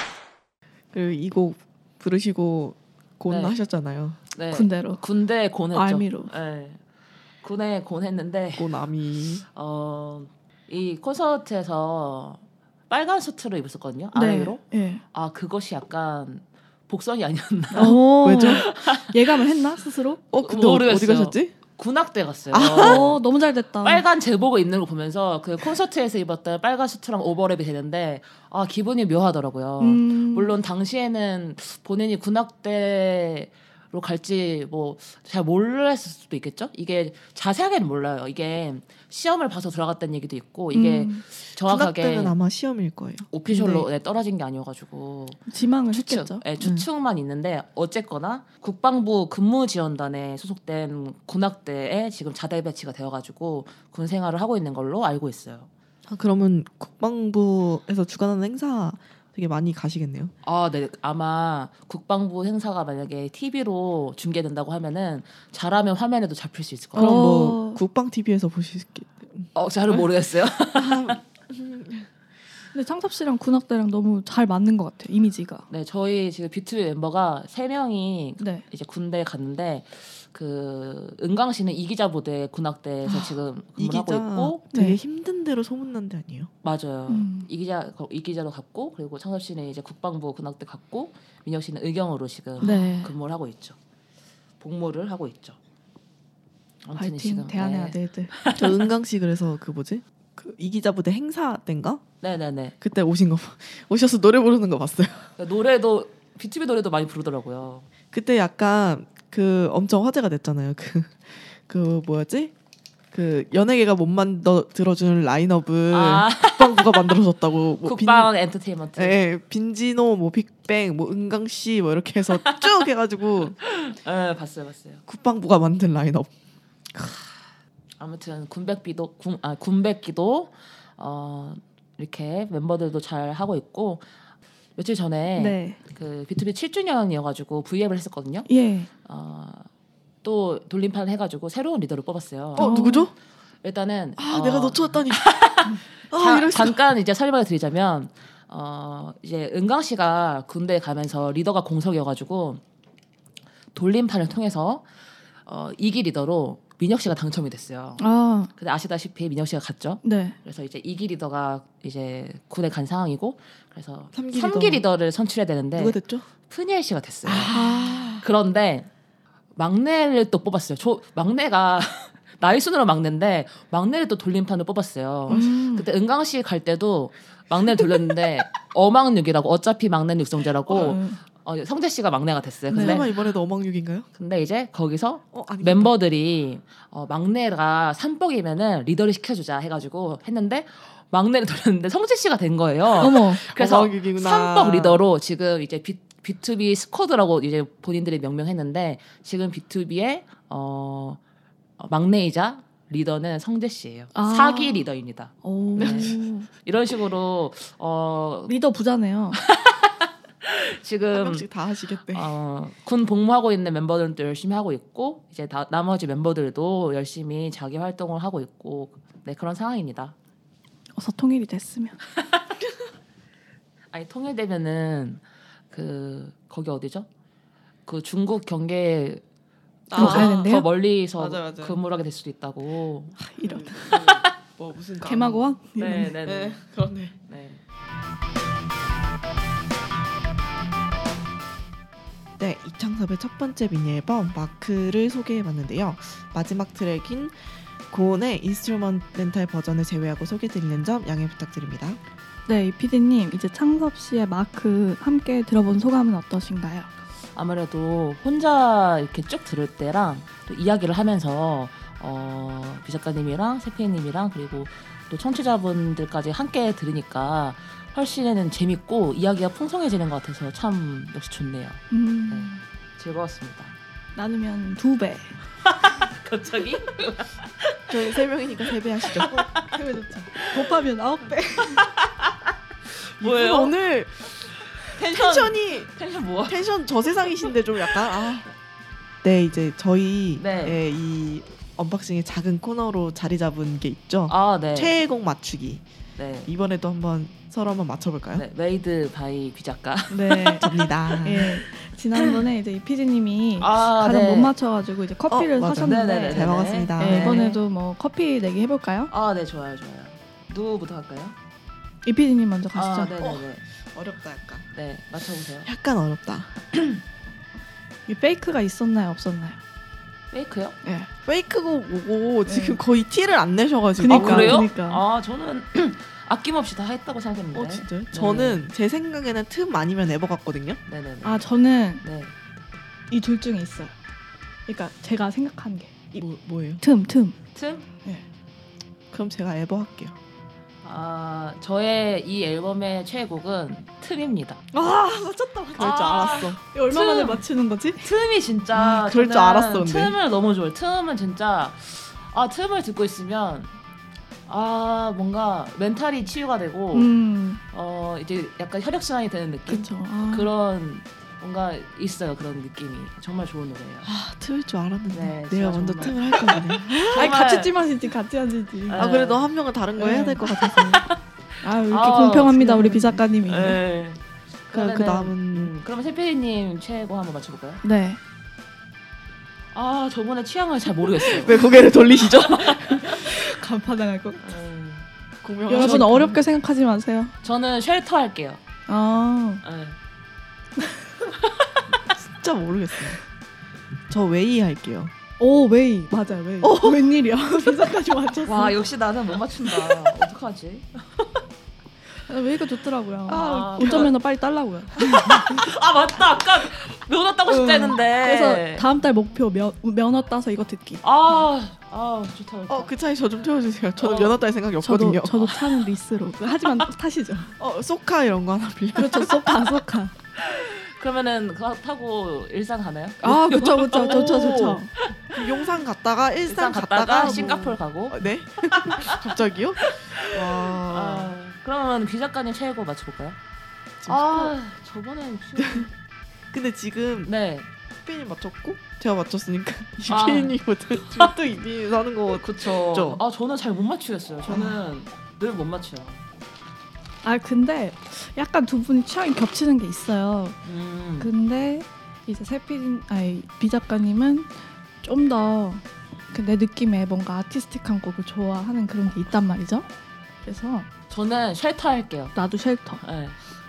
그리고 이곡 부르시고 곤 네. 하셨잖아요. 네. 군대로. 군대 곤했죠. 알미로. 네. 군에 곤했는데 곤아미. 어이 콘서트에서 빨간 수트를 입었었거든요. 아래 위로. 네. 아 그것이 약간 복선이 아니었나. 네. 어. 왜죠? 예감을 했나 스스로? 어 근데 어- 어디 모르겠어요. 가셨지? 군악대 갔어요. 어, 너무 잘 됐다. 빨간 제복을 입는 거 보면서 그 콘서트에서 입었던 빨간 수트랑 오버랩이 되는데 아 기분이 묘하더라고요. 음. 물론 당시에는 본인이 군악대 로 갈지 뭐 잘 몰랐을 수도 있겠죠. 이게 자세하게는 몰라요. 이게 시험을 봐서 들어갔다는 얘기도 있고 이게 음. 정확하게 군악대는 아마 시험일 거예요. 오피셜로 네, 떨어진 게 아니어가지고 지망을 추측, 했겠죠. 예, 추측만 있는데 어쨌거나 국방부 근무지원단에 소속된 군악대에 지금 자대 배치가 되어가지고 군 생활을 하고 있는 걸로 알고 있어요. 아, 그러면 국방부에서 주관하는 행사 되게 많이 가시겠네요. 아, 네. 아마 국방부 행사가 만약에 TV로 중계된다고 하면은 잘하면 화면에도 잡힐 수 있을 그럼 거예요. 뭐 어. 국방 TV에서 보시겠. 어, 잘은 모르겠어요. 근데 창섭 씨랑 군악대랑 너무 잘 맞는 것 같아요. 이미지가. 네, 저희 지금 비투비 멤버가 세 명이 네. 이제 군대 에 갔는데 그 은강 씨는 이기자 부대 군악대에서 지금 근무하고 있고 되게 네. 힘든 대로 소문난 데 아니에요? 맞아요. 음. 이기자 거- 이기자로 갔고 그리고 창섭 씨는 이제 국방부 군악대 갔고 민혁 씨는 의경으로 지금 네. 근무를 하고 있죠. 복무를 하고 있죠. 아무튼 파이팅 지금 대한의 네. 아들들. 저 은강 씨 그래서 그 뭐지? 그 이기자 부대 행사 때인가? 네네네. 그때 오신 거 오셔서 노래 부르는 거 봤어요. 노래도 비투비 노래도 많이 부르더라고요. 그때 약간 그 엄청 화제가 됐잖아요. 그그 뭐였지? 그 연예계가 못 만들어 들어주는 라인업을 아 국방부가 만들어줬다고. 뭐 국방 엔터테인먼트. 빈, 예, 빈지노, 뭐 빅뱅, 뭐 은강 씨, 뭐 이렇게 해서 쭉 해가지고 네, 봤어요, 봤어요. 국방부가 만든 라인업. 아무튼 군백비도 군, 아, 군백기도 어, 이렇게 멤버들도 잘 하고 있고 며칠 전에 네. 그 B2B 7주년이어가지고 V앱을 했었거든요. 예. 어, 또 돌림판 해가지고 새로운 리더를 뽑았어요. 어 누구죠? 일단은 아 어, 내가 놓쳤다니. 아 자-. 잠깐 이제 설명을 드리자면 어 이제 은강 씨가 군대 가면서 리더가 공석이어가지고 돌림판을 통해서 어 이기 리더로 민혁 씨가 당첨이 됐어요. 아, 근데 아시다시피 민혁 씨가 갔죠. 네. 그래서 이제 이기 리더가 이제 군에 간 상황이고 그래서 삼기 삼기 리더. 리더 를 선출해야 되는데 누가 됐죠? 푸니엘 씨가 됐어요. 아, 그런데 막내를 또 뽑았어요. 저 막내가 나이 순으로 막내인데 막내를 또 돌림판을 뽑았어요. 음. 그때 은강 씨 갈 때도 막내를 돌렸는데 어망육이라고 어차피 막내는 육성재라고 음. 어, 성재 씨가 막내가 됐어요. 네. 근데 설마 이번에도 어망육인가요? 근데 이제 거기서 어 멤버들이 어, 막내가 삼복이면은 리더를 시켜주자 해가지고 했는데 막내를 돌렸는데 성재 씨가 된 거예요. 어머. 그래서 어망육이구나. 삼복 리더로 지금 이제 비, B2B 스쿼드라고 이제 본인들이 명명했는데 지금 B2B의 어, 어, 막내이자 리더는 성재 씨예요. 아. 사기 리더입니다. 오. 이런 식으로 어, 리더 부자네요. 한 지금 다 하시겠대. 어, 군 복무하고 있는 멤버들도 열심히 하고 있고 이제 다, 나머지 멤버들도 열심히 자기 활동을 하고 있고 네 그런 상황입니다. 어서 통일이 됐으면. 아니 통일되면은 그 거기 어디죠? 그 중국 경계 아? 더 멀리서 맞아, 맞아. 근무를 하게 될 수도 있다고. 이런. 뭐 무슨 개마고왕? 네, 네, 네. 네 그렇네. 네. 네, 이창섭의 첫 번째 미니 앨범 마크를 소개해봤는데요. 마지막 트랙인 고온의 인스트루먼탈 버전을 제외하고 소개드리는 점 양해 부탁드립니다. 네, 이 PD님 이제 창섭 씨의 마크 함께 들어본 소감은 어떠신가요? 아무래도 혼자 이렇게 쭉 들을 때랑 또 이야기를 하면서 어, 비 작가님이랑 세피님이랑 그리고 또 청취자분들까지 함께 들으니까 훨씬 재밌고 이야기가 풍성해지는 것 같아서 참 역시 좋네요. 음, 즐거웠습니다. 나누면 두 배. 갑자기? 저희 세 명이니까 세 배 하시죠. 세배 좋죠. 곱하면 아홉 배. 뭐예요? 오늘 텐션 텐션이 텐션 뭐야? 텐션 저 세상이신데 좀 약간 아. 네 이제 저희의 네. 이 언박싱의 작은 코너로 자리 잡은 게 있죠. 아 네. 최애곡 맞추기. 네. 이번에도 한번 서로 한번 맞춰볼까요? 네. 메이드 바이 비 작가. 네. 접니다. 예. 지난번에 이제 이 PD님이 아 가장 네. 못 맞춰가지고 이제 커피를 어. 사셨는데 네네네. 잘 먹었습니다. 예, 이번에도 뭐 커피 내기 해볼까요? 아, 네, 좋아요, 좋아요. 누구부터 할까요? 이 PD님 먼저 가시죠. 아, 네, 네, 네. 어렵다 약간. 네, 맞춰보세요. 약간 어렵다. 이 페이크가 있었나요, 없었나요? 페이크요? 예. 페이크곡 오고 네. 지금 거의 티를 안 내셔가지고. 그니까, 아, 그래요? 그니까. 아, 저는 아낌없이 다 했다고 생각했는데. 어 진짜요? 네. 저는 제 생각에는 틈 아니면 에버 같거든요. 네, 네, 네. 아 저는 네. 이둘 중에 있어요. 그러니까 제가 생각한 게뭐 뭐예요? 틈, 틈. 틈? 그럼 제가 에버 할게요. 아, 저의 이 앨범의 최애곡은 틈입니다. 아 맞췄다. 그럴 줄 아. 알았어. 이거 얼마 만에 틈. 맞추는 거지? 틈이 진짜 아, 그럴 줄 알았어, 근데. 틈을 너무 좋아해요. 틈은 진짜 아 틈을 듣고 있으면 아 뭔가 멘탈이 치유가 되고 음, 어 이제 약간 혈액 순환이 되는 느낌 그렇죠. 아, 그런 뭔가 있어요 그런 느낌이 정말 좋은 노래예요. 아 틀을 줄 알았는데 네, 내가 먼저 정말. 틈을 할 거거든요. 아니 같이 찜하시지 같이 하시지. 아, 아 그래도 한 명은 다른 거 해야 네. 될것 같아서. 아 이렇게 아, 공평합니다 우리 비 작가님이. 네. 그, 그 다음은 음, 그러면 세피디님 최애곡 한번 맞춰볼까요? 네. 아 저번에 취향을 잘 모르겠어요. 왜 고개를 돌리시죠? 간파당할 것. 음, 여러분 어렵게 생각하지 마세요. 저는 쉘터 할게요. 아 네. 진짜 모르겠어요. 저 웨이 할게요. 오 웨이 맞아요 웨이. 웬일이야 비사까지 맞췄어. 와 역시 나는 못 맞춘다. 어떡하지? 아, 웨이가 좋더라고요. 아, 운전 면허 빨리 딸라고요. 아 맞다 아까 면허 따고 싶다 했는데. 그래서 다음 달 목표 면, 면허 따서 이거 듣기. 아, 아 좋다 좋다. 어그 차이 저좀 태워주세요. 저는 어. 면허 딸 생각이 없거든요. 저도 저도 차는 리스로. 하지만 타시죠. 어 소카 이런 거 하나 빌려. 그렇죠. 소카 소카. 그러면은 그거 타고 일산 가나요? 아 그렇죠 그렇죠 좋죠 좋죠. 그 용산 갔다가 일산, 일산 갔다가, 갔다가 뭐- 싱가포르 가고. 어, 네? 갑자기요? 와 아, 그러면 비 작가님 최애곡 맞춰볼까요? 아 저번엔 좀- 근데 지금 네 피님 맞췄고 제가 맞췄으니까 아. 이피님이거든. 또 이피 사는 거. 그쵸. 죠. 아 저는 잘 못 맞추겠어요. 저는 늘못 맞춰요. 아 근데 약간 두 분이 취향이 겹치는 게 있어요. 음. 근데 이제 세피딘 아니 비 작가님은 좀더그내 느낌에 뭔가 아티스틱한 곡을 좋아하는 그런 게 있단 말이죠. 그래서 저는 쉘터 할게요. 나도 쉘터. 네.